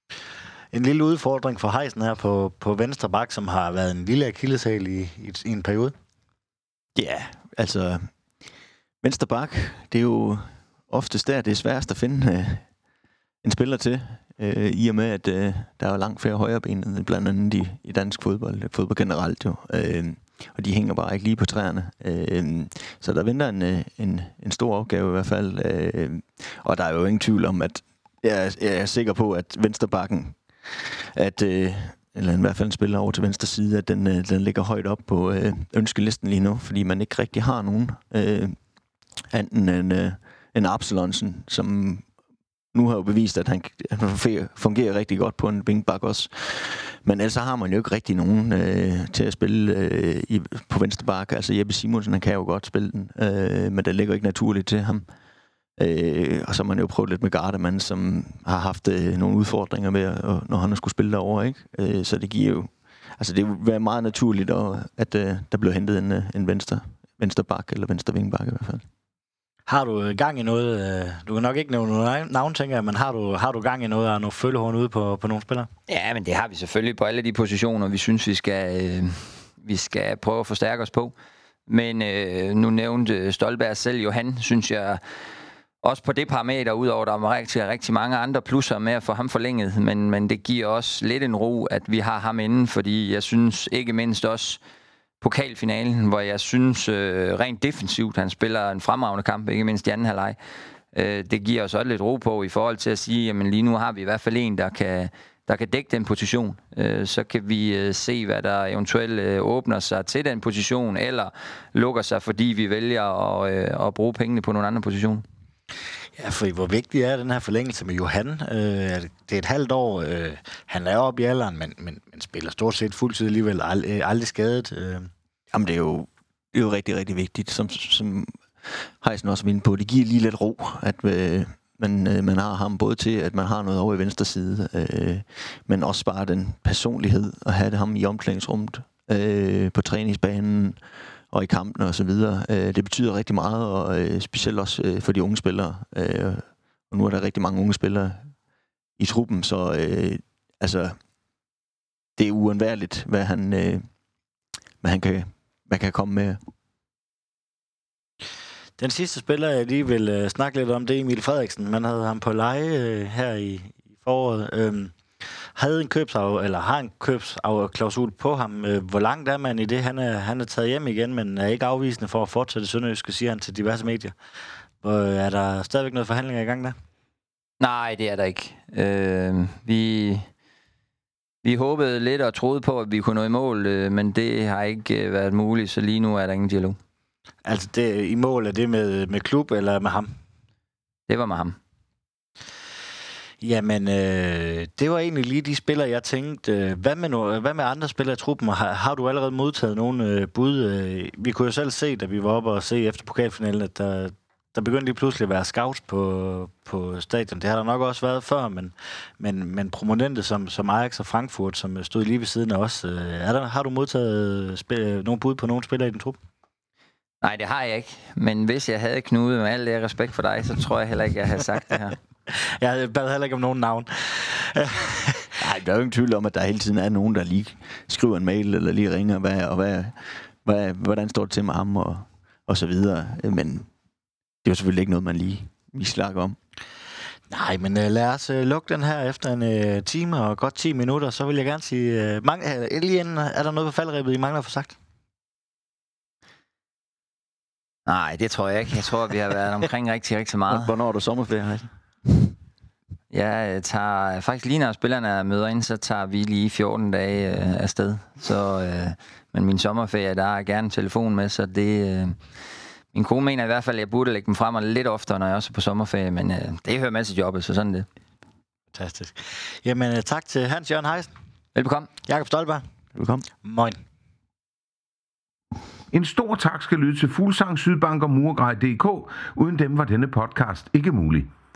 En lille udfordring for Heisen her på, på venstre bak, som har været en lille akilleshæl i, i, i en periode. Ja, altså Venstre bak, det er jo oftest der, det er sværest at finde øh, en spiller til, øh, i og med, at øh, der er langt flere højrebenede, blandt andet i, i dansk fodbold, fodbold generelt jo. Øh, og de hænger bare ikke lige på træerne. Øh, så der venter en, øh, en, en stor opgave i hvert fald. Øh, og der er jo ingen tvivl om, at jeg, jeg er sikker på, at vensterbakken, at, øh, eller i hvert fald en spiller over til venstre side, at den, øh, den ligger højt op på øh, ønskelisten lige nu, fordi man ikke rigtig har nogen. Øh, anden end, øh, end Absalonsen, som nu har jo bevist, at han, han fungerer rigtig godt på en wingback også. Men ellers har man jo ikke rigtig nogen øh, til at spille øh, i, på venstre bakke. Altså Jeppe Simonsen, han kan jo godt spille den, øh, men det ligger ikke naturligt til ham. Øh, og så har man jo prøvet lidt med Gardemann, som har haft øh, nogle udfordringer med, og, når han har skulle spille derovre. Ikke? Øh, så det giver jo... Altså det vil være meget naturligt, at øh, der bliver hentet en, øh, en venstre, venstre bak, eller venstre vingbak i hvert fald. Har du øh, gang i noget, øh, du kan nok ikke nævne noget navn, tænker jeg, men har du, har du gang i noget og nogle følgehorn ude på, på nogle spillere? Ja, men det har vi selvfølgelig på alle de positioner, vi synes, vi skal, øh, vi skal prøve at forstærke os på. Men øh, nu nævnte Stolberg selv Johan, synes jeg også på det parameter, udover der er rigtig, rigtig mange andre plusser med at få ham forlænget, men, men det giver også lidt en ro, at vi har ham inden, fordi jeg synes ikke mindst også pokalfinalen, hvor jeg synes øh, rent defensivt, han spiller en fremragende kamp, ikke mindst i anden halvleg. Øh, det giver os også lidt ro på i forhold til at sige, jamen lige nu har vi i hvert fald en, der kan, der kan dække den position. Øh, så kan vi øh, se, hvad der eventuelt øh, åbner sig til den position, eller lukker sig, fordi vi vælger at, øh, at bruge pengene på nogle andre positioner. Ja, for hvor vigtig er den her forlængelse med Johan? Øh, det er et halvt år. Øh, han er oppe i alderen, men, men, men spiller stort set fuldtid alligevel. Ald, øh, aldrig skadet. Øh. Jamen, det er jo, det er jo rigtig, rigtig vigtigt, som, som Heisen også var inde på. Det giver lige lidt ro, at øh, man, øh, man har ham både til, at man har noget over i venstre side, øh, men også bare den personlighed at have det ham i omklædningsrummet, øh, på træningsbanen, og i kampen og så videre. Øh, det betyder rigtig meget, og øh, specielt også øh, for de unge spillere. Øh, og nu er der rigtig mange unge spillere i truppen, så øh, altså, det er uundværligt, hvad han, øh, hvad han kan, hvad kan komme med. Den sidste spiller, jeg lige vil øh, snakke lidt om, det er Emil Frederiksen. Man havde ham på leje øh, her i, i foråret. Øhm, havde en købsav, eller har en købsklausul på ham. Øh, hvor langt er man i det? Han er, han er taget hjem igen, men er ikke afvisende for at fortsætte Sønderjyske, siger han til diverse medier. Hvor, er der stadigvæk noget forhandlinger i gang der? Nej, det er der ikke. Øh, vi, vi håbede lidt og troede på, at vi kunne nå i mål, øh, men det har ikke øh, været muligt, så lige nu er der ingen dialog. Altså det, i mål, er det med, med klub eller med ham? Det var med ham. Jamen, øh, det var egentlig lige de spillere, jeg tænkte. Øh, hvad med, no- hvad med andre spillere i truppen? Har, har du allerede modtaget nogle øh, bud? Øh, vi kunne jo selv se, da vi var oppe og se efter pokalfinalen, at der, der begyndte lige pludselig at være scouts på, på stadion. Det har der nok også været før, men, men, men prominente som, som Ajax og Frankfurt, som stod lige ved siden af os. Øh, er der, har du modtaget øh, spil- øh, nogle bud på nogle spillere i den trup? Nej, det har jeg ikke. Men hvis jeg havde knudet med al det respekt for dig, så tror jeg heller ikke, jeg havde sagt det her. jeg bad heller ikke om nogen navn. Nej, der er jo ingen tvivl om, at der hele tiden er nogen, der lige skriver en mail, eller lige ringer, hvad, og hvad, hvad, hvordan står det til med ham, og, og så videre. Men det er jo selvfølgelig ikke noget, man lige, lige slakker om. Nej, men uh, lad os uh, lukke den her efter en uh, time og godt 10 minutter. Så vil jeg gerne sige, uh, mange, uh, lige inden, er der noget på faldrebet, I mangler at få sagt? Nej, det tror jeg ikke. Jeg tror, vi har været omkring rigtig, rigtig meget. Hvornår er du sommerferie? Jeg tager faktisk lige når spillerne møder ind, så tager vi lige 14 dage øh, afsted. Så, øh, men min sommerferie, der er gerne telefon med, så det... Øh, min kone mener i hvert fald, at jeg burde lægge dem frem og lidt oftere, når jeg også er på sommerferie, men øh, det hører med til jobbet, så sådan det. Fantastisk. Jamen, øh, tak til Hans Jørgen Heisen. Velbekomme. Jakob Stolberg. Velkommen. Moin. En stor tak skal lyde til Fuglsang, Sydbank og Murgrej.dk. Uden dem var denne podcast ikke mulig.